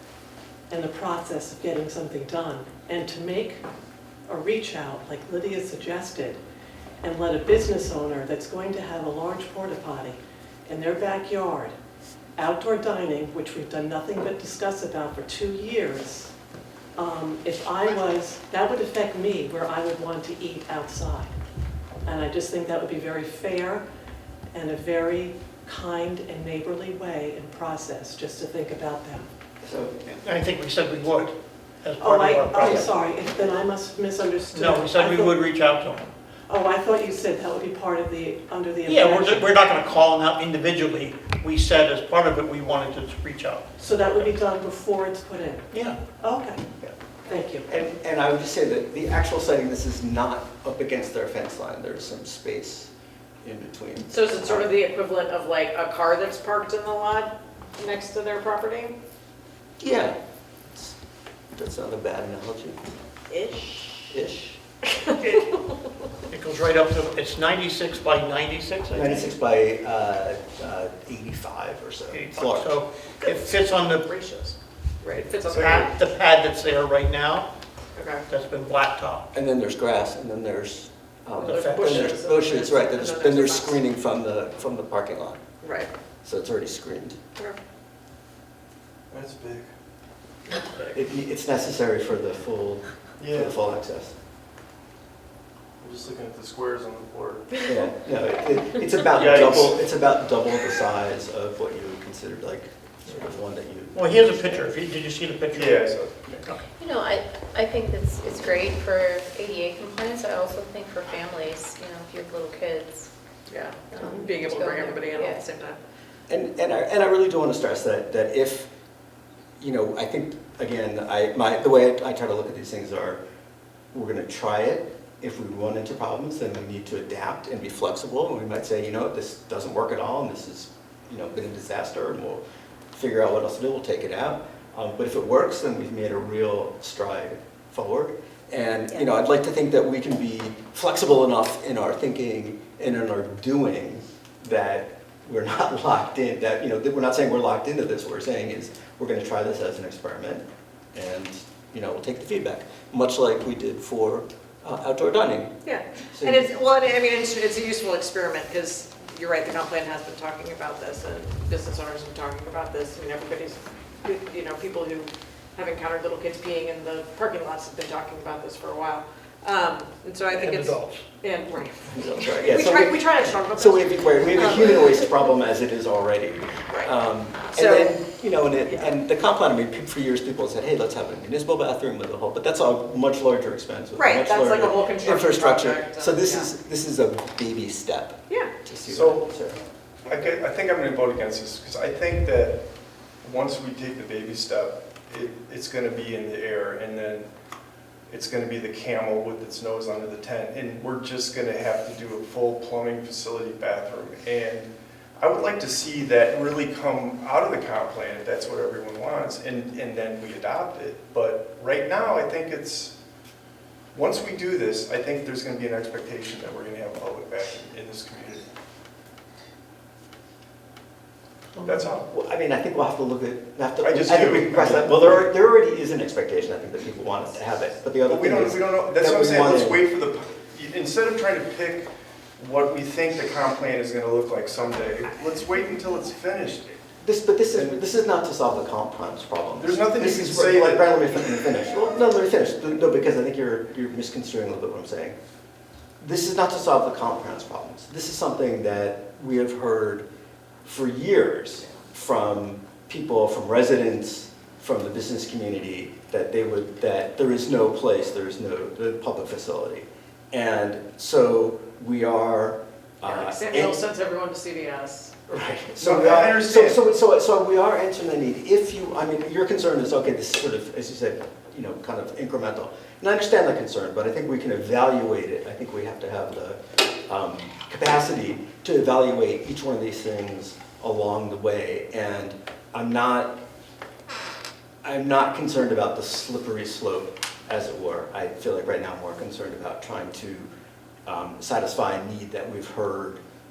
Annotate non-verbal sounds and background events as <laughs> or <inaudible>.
and the process of getting something done. And to make a reach out, like Lydia suggested, and let a business owner that's going to have a large porta potty in their backyard, outdoor dining, which we've done nothing but discuss about for two years, um, if I was, that would affect me where I would want to eat outside. And I just think that would be very fair and a very kind and neighborly way and process, just to think about them. So, I think we said we would, as Oh, part I, of our I'm process. sorry, if- then I must have misunderstood. No, we said I we thought- would reach out to them. Oh, I thought you said that would be part of the, under the. Yeah, we're, impression. we're not gonna call them out individually. We said as part of it, we wanted to reach out. So that would be done before it's put in? Yeah, Okay, Yeah. thank you. and, and I would just say that the actual setting, this is not up against their fence line, there's some space in between. So is it sort of the equivalent of like a car that's parked in the lot next to their property? Yeah, It's- that's not a bad analogy-ish. Ish. it goes right up to, it's 96 by 96, I think. 96 by uh, uh, 85 or so. It's large. So it fits on the, Ratios. Right, it fits on the pad- map. the pad that's there right now, Okay. that's been blacktop. And then there's grass, and then there's, um, There's then bushes, there's and bushes, right, then then there's- there's then a there's box. screening from the, from the parking lot, Right. so it's already screened. That's big. It- It's necessary for the full, for the full access. I'm just looking at the squares on the board. Yeah, no, <laughs> it- it- it's about Yikes. double, it's about double the size of what you would consider like sort of one that you. Well, here's a picture. If you- Did you see the picture? You know, I, I think that's, it's great for ADA compliance, I also think for families, you know, if you have little kids. Yeah, um, being able to go bring there. everybody in all at Yeah. the same time. And, and I, and I really do want to stress that, that if, you know, I think, again, I, my, the way I try to look at these things are, we're gonna try it. If we run into problems, then we need to adapt and be flexible, and we might say, you know, this doesn't work at all, and this has, you know, been a disaster, and we'll figure out what else to do, we'll take it out. Um, but if it works, then we've made a real stride forward. And, you know, I'd like to think that we can be flexible enough in our thinking and in our doing that we're not <laughs> locked in, that, you know, that we're not saying we're locked into this, what we're saying is, we're gonna try this as an experiment, and, you know, we'll take the feedback, much like we did for uh, outdoor dining. Yeah, So and you- it's, well, I mean, it's, it's a useful experiment, because you're right, the comp plan has been talking about this, and business owners have been talking about this, and everybody's, you know, people who have encountered little kids peeing in the parking lots have been talking about this for a while. Um, And so I think And it's. adults. And, right. So, sorry, yeah, We so try, we try to talk about this. So we have, right, we have a human waste problem as it is already. Right. Um, And So- then, you know, and it, and the comp plan, I mean, pe- for years, people said, hey, let's have a municipal bathroom with a whole, but that's a much larger expense with a Right, much that's like a larger whole construction Infrastructure, project, so and- this yeah. is, this is a baby step Yeah. to see. So- what- sorry. I get- I think I'm gonna vote against this, because I think that once we take the baby step, it, it's gonna be in the air, and then it's gonna be the camel with its nose under the tent, and we're just gonna have to do a full plumbing facility bathroom. And I would like to see that really come out of the comp plan, if that's what everyone wants, and, and then we adopt it. But right now, I think it's, once we do this, I think there's gonna be an expectation that we're gonna have public bathroom in this community. That's all. Well, I mean, I think we'll have to look at, we have to. I just think do. we can press that, well, there, are- there already is an expectation, I think, that people want us to have it, but the other But we thing don't, is. we don't know, that's that what I'm we saying, let's wanted- wait for the, instead of trying to pick what we think the comp plan is gonna look like someday, let's wait until it's finished. This, but this is, this is not to solve the comp times problem. There's nothing This you can is say Like, that- Brian, let me fin- finish. Well, no, let me finish. No, because I think you're, you're misconstruing a little bit what I'm saying. This is not to solve the comp times problems. This is something that we have heard for years from people, from residents, from the business community, that they would, that there is no place, there is no, the public facility. And so we are. uh, Yeah, like Sam in- Hill sends everyone to CVS. Right. So No, we I are, so, understand. so, so, so we are answering the need. If you, I mean, your concern is, okay, this is sort of, as you said, you know, kind of incremental. And I understand that concern, but I think we can evaluate it. I think we have to have the, um, capacity to evaluate each one of these things along the way. And I'm not, I'm not concerned about the slippery slope, as it were. I feel like right now I'm more concerned about trying to um, satisfy a need that we've heard